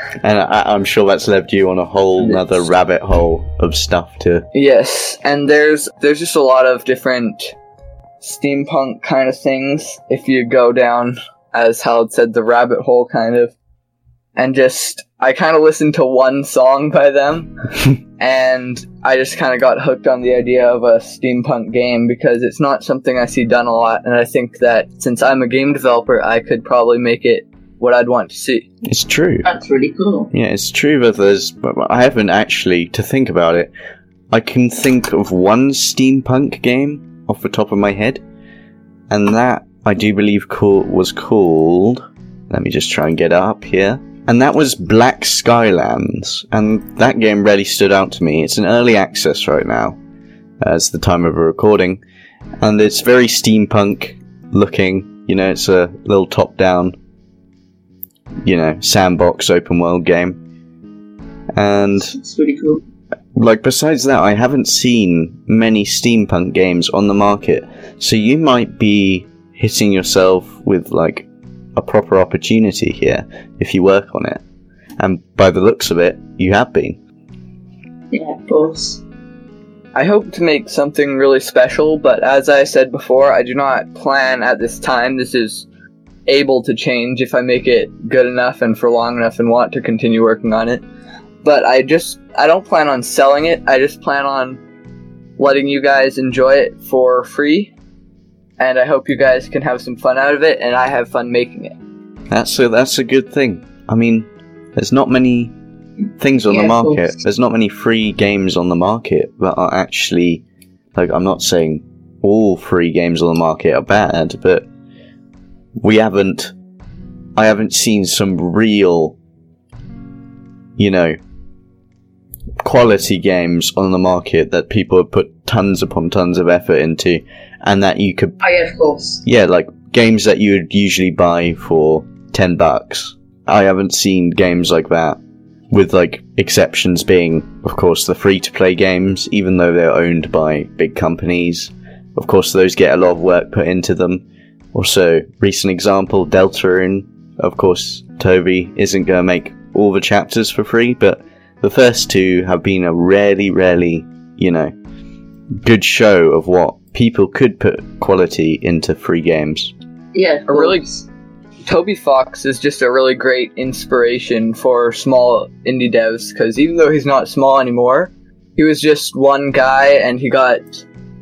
And I, I'm sure that's led you on a whole nother rabbit hole of stuff to. Yes, and there's there's just a lot of different steampunk kind of things if you go down as Hallowed said the rabbit hole kind of and just I kind of listened to one song by them and I just kind of got hooked on the idea of a steampunk game because it's not something I see done a lot and I think that since I'm a game developer I could probably make it what I'd want to see. It's true. That's really cool. Yeah, it's true that there's. but I haven't actually, to think about it, I can think of one steampunk game off the top of my head, and that I do believe call, was called. Let me just try and get it up here. And that was Black Skylands, and that game really stood out to me. It's an early access right now, as the time of a recording, and it's very steampunk looking. You know, it's a little top down you know, sandbox open world game. And It's really cool. like besides that, I haven't seen many steampunk games on the market. So you might be hitting yourself with like a proper opportunity here if you work on it. And by the looks of it, you have been. Yeah, of course. I hope to make something really special, but as I said before, I do not plan at this time. This is able to change if I make it good enough and for long enough and want to continue working on it. But I just, I don't plan on selling it. I just plan on letting you guys enjoy it for free. And I hope you guys can have some fun out of it, and I have fun making it. That's a that's a good thing. I mean, there's not many things on Yeah, the market. There's not many free games on the market that are actually like I'm not saying all free games on the market are bad, but we haven't I haven't seen some real you know quality games on the market that people have put tons upon tons of effort into and that you could Oh yeah, of course. yeah, like games that you would usually buy for 10 bucks. I haven't seen games like that. With like exceptions being, of course, the free to play games, even though they're owned by big companies. Of course, those get a lot of work put into them. Also, recent example, Deltarune. Of course, Toby isn't going to make all the chapters for free, but the first two have been a really, really, you know, good show of what people could put quality into free games. Yeah, of A really- Toby Fox is just a really great inspiration for small indie devs because even though he's not small anymore, he was just one guy and he got